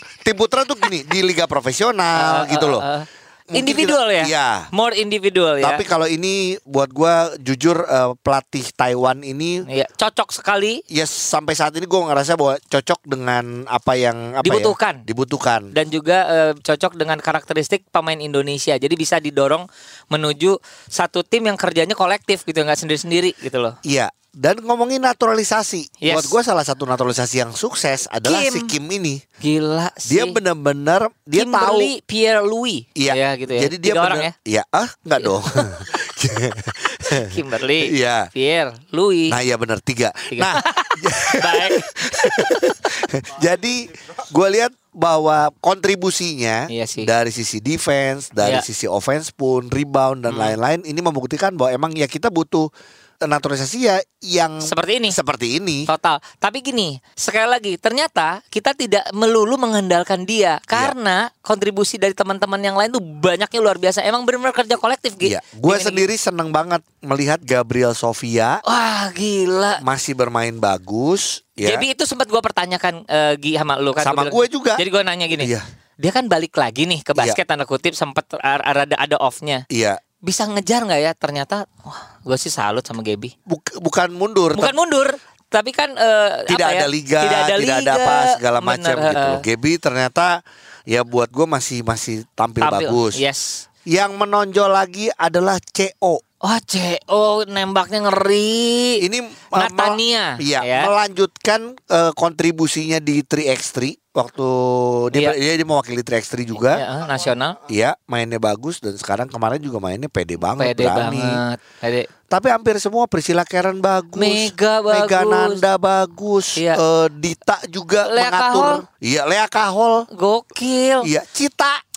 tim putra tuh gini di liga profesional Eh, gitu eh, loh. eh. Mungkin Individual kita- ya. Iya. More individual ya. Tapi kalau ini buat gua jujur eh, pelatih Taiwan ini Iya, cocok sekali ya sampai saat ini gua ngerasa bahwa cocok dengan apa yang apa ya, Dibutuhkan. dibutuhkan. dan juga eh, cocok dengan karakteristik pemain Indonesia. Jadi bisa didorong menuju satu tim yang kerjanya kolektif gitu, nggak sendiri-sendiri gitu loh. Iya. Dan ngomongin naturalisasi, Yes. buat gua salah satu naturalisasi yang sukses adalah Kim. si Kim ini. Gila sih. Dia benar-benar dia tahu Kimberly Pierre Louis. Iya, Ya, gitu ya. Jadi dia Tiga orang ya. bener- Iya, ah, enggak dong. Kimberly, Iya. Pierre Louis. nah, iya benar tiga. Tiga. Nah, Baik. jadi gue lihat bahwa kontribusinya Iya sih. dari sisi defense, dari Iya. Hmm. sisi offense pun rebound dan lain-lain ini membuktikan bahwa emang ya kita butuh eh, naturalisasi ya yang Seperti ini. Seperti ini. Total. Tapi gini, sekali lagi, ternyata kita tidak melulu mengandalkan dia Iya. karena kontribusi dari teman-teman yang lain tuh banyaknya luar biasa. Emang benar-benar kerja kolektif gitu. Iya, gue sendiri seneng banget melihat Gabriel Sofia Wah, gila. masih bermain bagus. Ya. Jadi itu sempat gua pertanyakan eh, Gi sama lu kan. Sama bilang- gue juga. Jadi gua nanya gini. Iya. Dia kan balik lagi nih ke Iya. basket tanda kutip sempat ada ada off-nya. iya, Bisa ngejar nggak ya? Ternyata wah, gua sih salut sama Gaby. Buk- bukan mundur, Bukan mundur, tapi kan eh, tidak apa ya, ada liga, tidak ada, liga, apa segala macam Bener, gitu. eh, Gaby ternyata ya buat gue masih masih tampil, tampil. iya. bagus. Yes. Yang menonjol lagi adalah CO. Wah, CO nembaknya ngeri. Ini eh, mel- Iya. Natania, iya, ya. melanjutkan eh, kontribusinya di 3x3 waktu dia Iya. dia, dia mewakili 3x3 juga. Ya, eh, nasional. Iya, mainnya bagus dan sekarang kemarin juga mainnya pede banget, Pede berani. banget. Pede. Tapi hampir semua Priscilla Karen bagus, Mega Mega bagus. Nanda bagus, Iya. eh, Dita juga Lea mengatur. Kahol. Iya, Lea Kahol. Gokil. Iya, Cita